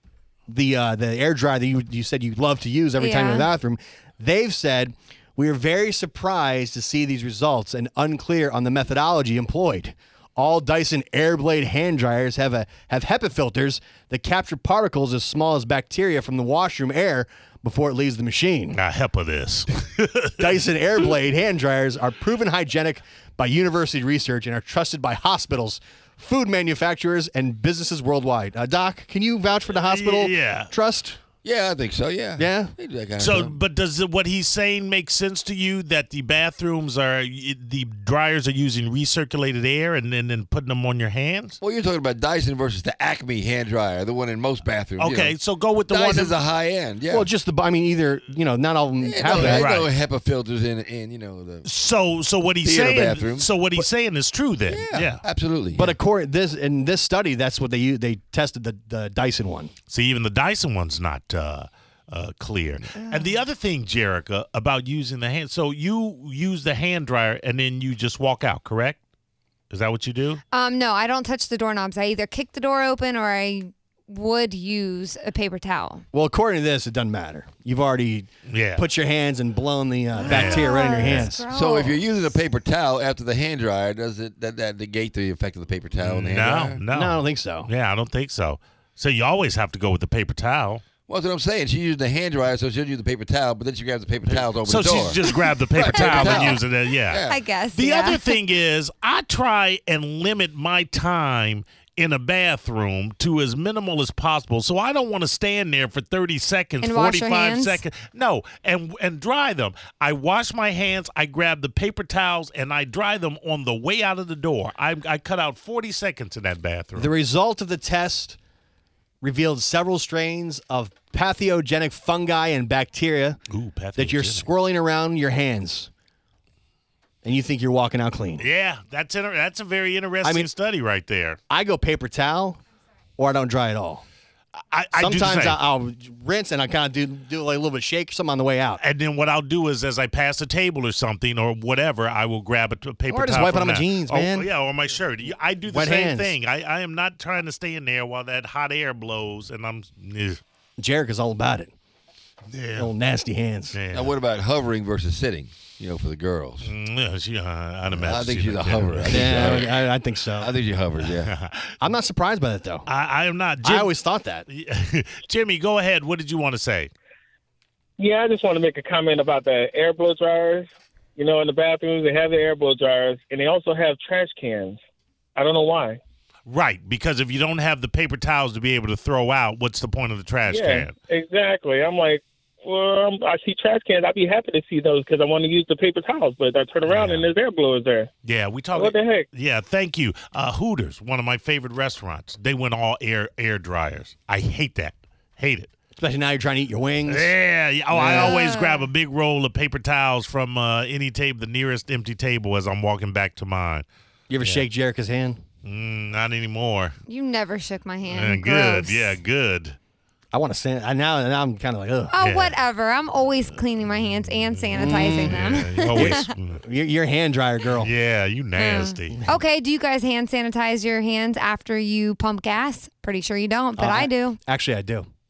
the uh, the air dryer that you you said you love to use every time you're in the Yeah. bathroom, they've said we are very surprised to see these results and unclear on the methodology employed. All Dyson Airblade hand dryers have a have HEPA filters that capture particles as small as bacteria from the washroom air before it leaves the machine. now HEPA this. Dyson Airblade hand dryers are proven hygienic by university research and are trusted by hospitals, food manufacturers, and businesses worldwide. Uh, Doc, can you vouch for the hospital yeah. trust? Yeah, I think so. Yeah. Yeah? They do that kind of so, stuff. but does what he's saying make sense to you that the bathrooms are the dryers are using recirculated air and then then putting them on your hands? Well, you're talking about Dyson versus the Acme hand dryer, the one in most bathrooms. you Okay, know. so go with the one. Dyson's that- a high end. Yeah. Well, just the I mean, either you know, not all of them yeah, have no, that. they Right. know HEPA filters in, in you know the. so, so what he's Theater saying. bathroom. So what he's saying is true then. Yeah. absolutely. But according this in this study, that's what they u- they tested the, the Dyson one. See, even the Dyson one's not uh, uh, clear. And the other thing, Jerica, about using the hand. So you use the hand dryer and then you just walk out, correct? Is that what you do? um no, I don't touch the doorknobs. I either kick the door open or I would use a paper towel. Well, according to this, it doesn't matter. You've already Yeah. put your hands and blown the uh, bacteria right in your Oh, hands. that's gross. so if you're using a paper towel after the hand dryer, does it that, that negate the effect of the paper towel? And the hand no, dryer? No, no, I don't think so. Yeah, I don't think so. So you always have to go with the paper towel. Well, that's what I'm saying. She used the hand dryer, so she'll use the paper towel, but then she grabs the paper towels over So the door. she's just grabbed the paper towel towel. and using it. uh, Yeah. I guess The yeah. other thing is, I try and limit my time in a bathroom to as minimal as possible. So I don't want to stand there for 30 seconds, And wash your 45 hands? seconds. No, and and dry them. I wash my hands, I grab the paper towels and I dry them on the way out of the door. I I cut out 40 seconds in that bathroom. The result of the test revealed several strains of pathogenic fungi and bacteria Ooh, that you're pathogenic. swirling around your hands. And you think you're walking out clean. Yeah, that's inter- that's a very interesting mean- study right there. I go paper towel or I don't dry at all. I, I do the Sometimes same. I, I'll rinse and I kind of do, do like a little bit of shake or something on the way out. and then what I'll do is, as I pass a table or something or whatever, I will grab a t- a paper Or just towel wipe it from on my that. jeans, Oh, man. yeah, or my shirt. You- I do the Wet same hands. thing. I, I am not trying to stay in there while that hot air blows, and I'm yeah, Jericho's all about it. yeah. Little nasty hands. Now, what about hovering versus sitting? You know, for the girls. Mm, yeah, she, uh, I'd imagine I think she she's a looked at it. hoverer. I think she Yeah, hovers. I, I- I think so. I think she hovers. Yeah. I'm not surprised by that though. I, I am not. Jim, I always thought that. Jimmy, go ahead. What did you want to say? Yeah, I just want to make a comment about the air blow dryers. You know, in the bathrooms they have the air blow dryers, and they also have trash cans. I don't know why. Right, because if you don't have the paper towels to be able to throw out, what's the point of the trash yeah, can? exactly. I'm like, well, I'm, I see trash cans. I'd be happy to see those because I want to use the paper towels, but I turn around Yeah. and there's air blowers there. Yeah, we talk. What the heck? Yeah, thank you. Uh, Hooters, one of my favorite restaurants. They went all air air dryers. I hate that. Hate it. Especially now you're trying to eat your wings. Yeah. yeah. Oh, I Yeah. always grab a big roll of paper towels from uh, any table, the nearest empty table, as I'm walking back to mine. You ever shake Jericho's hand? Mm, not anymore. You never shook my hand. Uh, good. Mm, Gross. Yeah, good. I want to say I now. Now I'm kind of like, ugh. Oh, Yeah. whatever. I'm always cleaning my hands and sanitizing Yeah, them. you always. mm. You're, you're a hand dryer girl. yeah, you nasty. Okay, do you guys hand sanitize your hands after you pump gas? Pretty sure you don't, but I do. Actually, I do.